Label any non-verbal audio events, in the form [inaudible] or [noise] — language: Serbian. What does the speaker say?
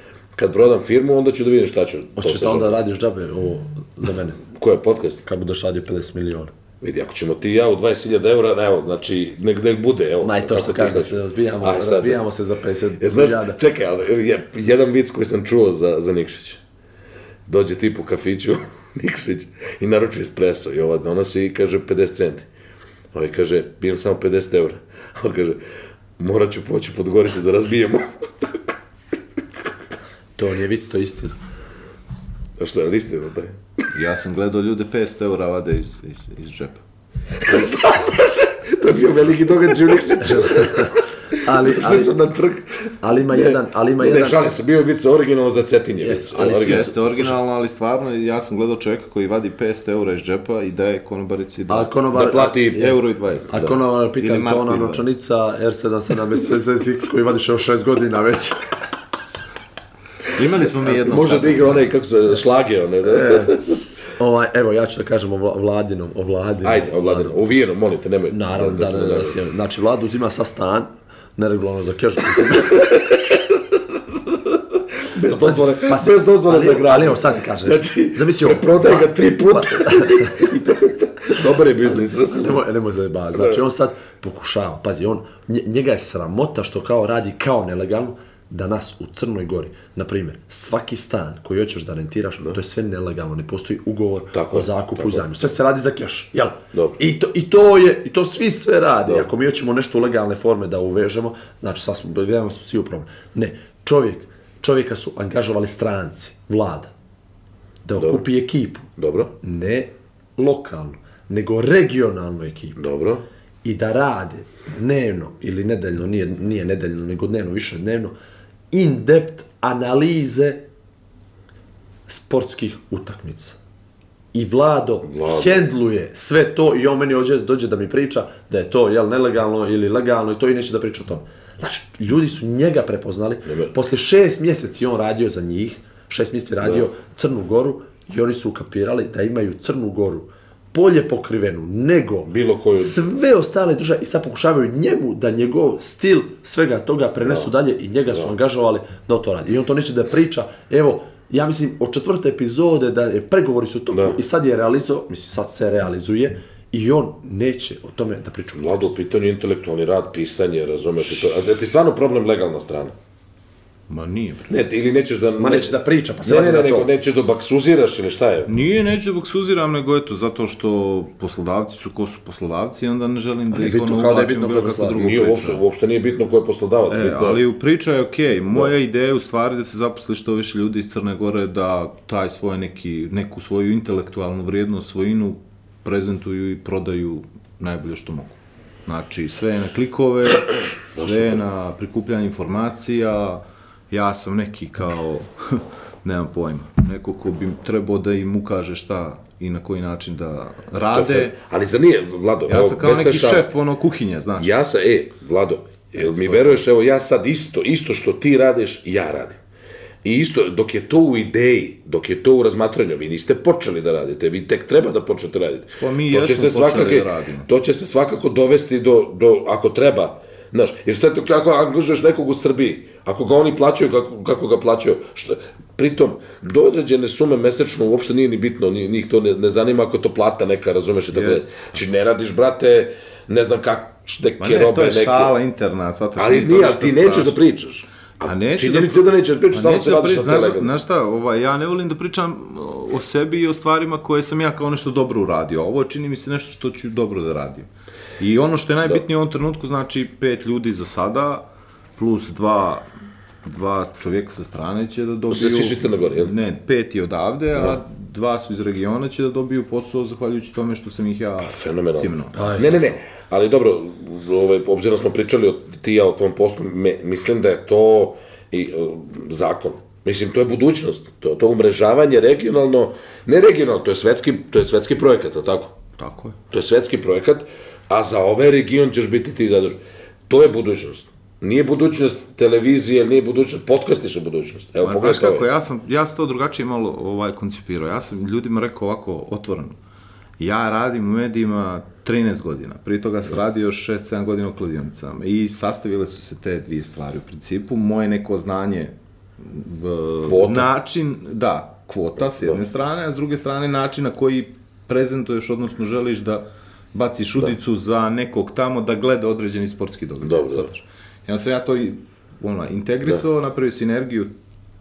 kad prodam firmu, onda ću da vidim šta ću. to Hoćeš sa da Pa onda želim. radiš džabe ovo za mene, Ko je podcast? kad budeš radio 50 miliona. Vidi, ako ćemo ti i ja u 20.000 eura, evo, znači, nek, nek bude, evo. Ma i to kako što ti kažeš da hoćeš. se razbijamo, Aj, sad, razbijamo se za 50 E, znaš, milijada. čekaj, ali e, je jedan vic koji sam čuo za, za Nikšića. Dođe tip u kafiću, [laughs] Nikšić, i naruči espresso. I ova donosi i kaže 50 centi. Ovaj kaže, pijem samo 50 eura. [laughs] A on kaže, morat ću poći podgorice da razbijemo. [laughs] To nije vic, to je istina. A što je listina taj? Ja sam gledao ljude 500 eura vade iz, iz, iz džepa. to je bio veliki događaj u Nikšiću. [laughs] Ali, Išli ali, su na trg. ali ima Ne, jedan, ali ima ne, jedan... Ne, šalim se, bio je vic originalno za Cetinje. Jes, vic, ali svi originalno. Jeste originalno, ali stvarno ja sam gledao čovjeka koji vadi 500 eura iz džepa i daje konobarici da, A konobar, Da plati Jeste. euro i 20. A konobar pita Ili je to Marko ona Ivan. novčanica R77SX koju vadiš još 6 godina [laughs] već. Imali smo mi jedno... Može da igra onaj, kako se, šlage one, da? ovaj, evo, ja ću da kažem o vla- Vladinom, o [laughs] Vladinom. Ajde, ovladano, u vijenu, molim te, nemoj. Naravno, da, se ne da, da, da, naljutiš. sjajno. Znači, Vlada uzima sa stan, neregularno za [laughs] keš. Bez dozvole, pa si- bez dozvole ali za evo- gradnje. ali evo sad ti kažem, Znači, [laughs] zamisli ovo. Pa- preprodaje ga tri puta. [laughs] I to, to, dobar je biznis. nemoj, nemoj zajebati. Znači, on sad pokušava, pazi, on, nje- njega je sramota što kao radi kao nelegalno, danas u Crnoj Gori, na primjer, svaki stan koji hoćeš da rentiraš, to je sve nelegalno, ne postoji ugovor Tako o je, zakupu tako i zajmu. Sve se radi za keš, jel? Dobro. I to, I to je, i to svi sve rade. Ako mi hoćemo nešto u legalne forme da uvežemo, znači sad smo, gledamo su svi u problem. Ne, čovjek, čovjeka su angažovali stranci, vlada, da okupi ekipu Dobro, ne lokalno, nego regionalnu ekipu dobro. i da rade dnevno ili nedeljno, nije, nije nedeljno, nego dnevno, više dnevno, in-depth analize sportskih utakmica. I Vlado, Vlado. hendluje sve to i on meni ođe, dođe da mi priča da je to jel, nelegalno ili legalno i to i neće da priča o tome. Znači, ljudi su njega prepoznali, Nebe. posle šest mjeseci je on radio za njih, šest mjeseci je radio Crnu Goru i oni su ukapirali da imaju Crnu Goru bolje pokrivenu nego Bilo koju- sve ostale države i sad pokušavaju njemu da njegov stil svega toga prenesu dalje i njega su angažovali da to radi. I on to neće da priča, evo, ja mislim od četvrte epizode da je pregovori su to Da. i sad je realizo, mislim sad se realizuje i on neće o tome da priča. Vlado, u pitanju intelektualni rad, pisanje, razumeš i to. A da ti je stvarno problem legalna strana? Ma nije, bre. Ne, ti- ili nećeš da... Ma neće da priča, pa se Ne, vadi ne, na ne, to. nego nećeš da baksuziraš ili šta je? Nije, neću zbog suziram, nego eto, zato što poslodavci su ko su poslodavci i onda ne želim da je ih bitno, ono kao da je uvlačim u bitno bilo ko je kakvu drugu Nije, priču. uopšte, uopšte nije bitno ko je poslodavac, E, bitno je- ali u priča je okej. Moja ideja je u stvari da se zaposli što više ljudi iz Crne Gore, da taj svoj neki, neku svoju intelektualnu vrijednost, svojinu prezentuju i prodaju najbolje što mogu. Znači, sve je na klikove, sve je na prikupljanje informacija, ja sam neki kao, [laughs] nemam pojma, neko ko bi trebao da im ukaže šta i na koji način da To se- rade. Ali za nije, Vlado, Ja evo, sam kao bez neki fešala. šef, ono, kuhinje, znaš. Ja sam, e, Vlado, jel mi veruješ, evo ja sad isto, isto što ti radiš, ja radim. I isto, dok je to u ideji, dok je to u razmatranju, vi niste počeli da radite, vi tek treba da počnete raditi. Pa mi to će jesmo se svakako, počeli da radimo. To će se svakako dovesti do, do ako treba, znaš, jer šta ti, ako angažuješ nekog u Srbiji, ako ga oni plaćaju, kako, kako ga plaćaju, šta, pritom, do određene sume mesečno uopšte nije ni bitno, ni- njih to ne, ne zanima ako je to plata neka, razumeš i tako dalje. Jest. Znači, ne radiš, brate, ne znam kak, šte, Ma neke ne, to robe je neke. šala interna, svataš. Ali nije to nije, ali ništa ti nećeš strašno. da pričaš. A neću Činjenica je da nećeš pričati, A stalno neću se da radiš sa pričam, znaš- telegram. Znaš šta, ovaj, ja ne volim da pričam o- o sebi i o stvarima koje sam ja kao nešto dobro uradio. Ovo čini mi se nešto što ću dobro da radim. I ono što je najbitnije u ovom trenutku, znači pet ljudi za sada, plus dva dva čovjeka sa strane će da dobiju... svi su iz Crne Gore, jel? Ne, pet je odavde, a dva su iz regiona će da dobiju posao zahvaljujući tome što sam ih ja Pa Fenomenalno. cimnuo. Ne, ne, ne, ali dobro, ovaj, obzirom smo pričali o ti i ja o tvom poslu, me, mislim da je to i, e, zakon. Mislim, to je budućnost, to, to umrežavanje regionalno, ne regionalno, to je svetski, to je svetski projekat, je li tako? Tako je. To je svetski projekat, a za ovaj region ćeš biti ti zadužen. To je budućnost. Nije budućnost televizije, nije budućnost, podcasti su budućnost. Evo, Ma, pogledaj Pa znaš kako, ovaj. ja sam, ja sam to drugačije malo ovaj, koncipirao. Ja sam ljudima rekao ovako, otvoreno. Ja radim u medijima 13 godina. Prije toga sam radio 6-7 godina u kladionicama. I sastavile su se te dvije stvari u principu. Moje neko znanje v, Kvota. način, da, kvota s jedne strane, a s druge strane način na koji prezentuješ, odnosno želiš da baciš udicu za nekog tamo da gleda određeni sportski događaj. Dobro, Sad, dobro. I onda sam ja to i, ono, integrisao, napravio sinergiju